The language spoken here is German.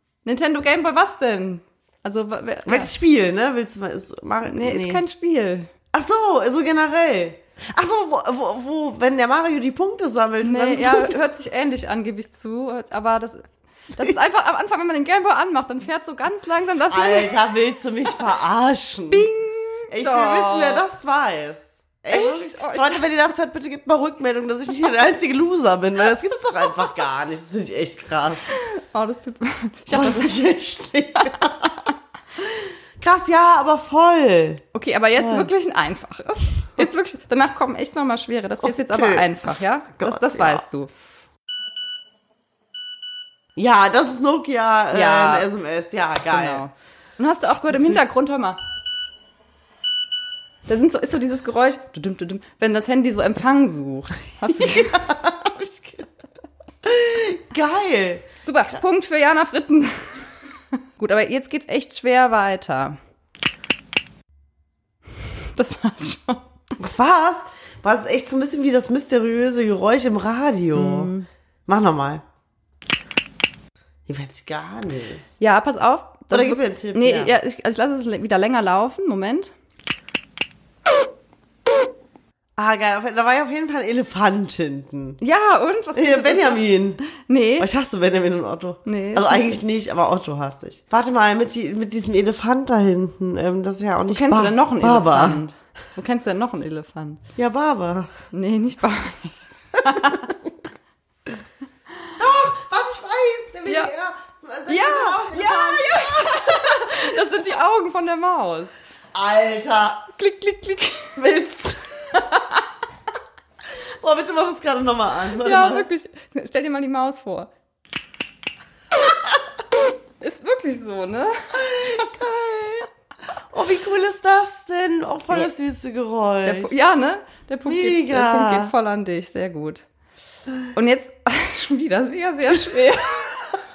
Nintendo Game Boy, was denn? Also, wa- wer- ja. welches Spiel, ne? Willst du mal, ist, Mario, nee, ist kein Spiel. Ach so, so generell. Ach so, wo, wo, wo wenn der Mario die Punkte sammelt. und Nee, dann- Ne, ja, hört sich ähnlich an, gebe ich zu. Aber das, das ist einfach am Anfang, wenn man den Gameboy anmacht, dann fährt so ganz langsam das. Alter, willst du mich verarschen? Bing! Ich will wissen, wer das weiß. Echt? Leute, wenn ihr das hört, bitte gebt mal Rückmeldung, dass ich nicht der einzige Loser bin, weil das gibt es doch einfach gar nicht. Das finde ich echt krass. Oh, das tut, ich dachte, Das ist echt krass, ja, aber voll. okay, aber jetzt wirklich ein einfaches. Jetzt wirklich, danach kommen echt nochmal schwere. Das hier ist jetzt Okay. aber einfach, ja? Das, das Gott, ja. weißt du. Ja, das ist Nokia äh, Ja. ein SMS. Ja, geil. Genau. Und hast du auch gehört im Hintergrund, hör mal. Da sind so, ist so dieses Geräusch, dudum, dudum, wenn das Handy so Empfang sucht. Hast du, Genau. Geil. super, Punkt für Jana Fritten. Gut, aber jetzt geht's echt schwer weiter. Das war's schon. Das war's. War es echt so ein bisschen wie das mysteriöse Geräusch im Radio. Mach nochmal. Ich weiß gar nicht. Ja, pass auf. Oder Also, gib mir einen Tipp, Nee, ja. ja. ich, also ich lasse es le- wieder länger laufen. Moment. Ah, geil. Auf- Da war ja auf jeden Fall ein Elefant hinten. Ja, und? Was Äh, Benjamin. Nee. Oh, ich hasse Benjamin und Otto. Nee, Also ist eigentlich nicht, aber Otto hasse ich. Warte mal, mit, die, mit diesem Elefant da hinten, ähm, das ist ja auch Wo nicht kennst Ba- du denn noch einen Baba. Elefant? Wo kennst du denn noch einen Elefant? Ja, Baba. Nee, nicht Baba. Was ich weiß, der Ja. WDR. Ja, ja, ja. Das sind die Augen von der Maus. Alter, Klick, klick, klick. Witz. Boah, bitte mach das gerade nochmal an. Warte Ja, mal. wirklich. Stell dir mal die Maus vor. Ist wirklich so, ne? Oh, wie cool ist das denn? Auch voll das süße Der Geräusch. Pu- ja, ne? Der Punkt, geht, der Mega. Punkt geht voll an dich. Sehr gut. Und jetzt schon wieder sehr, sehr schwer.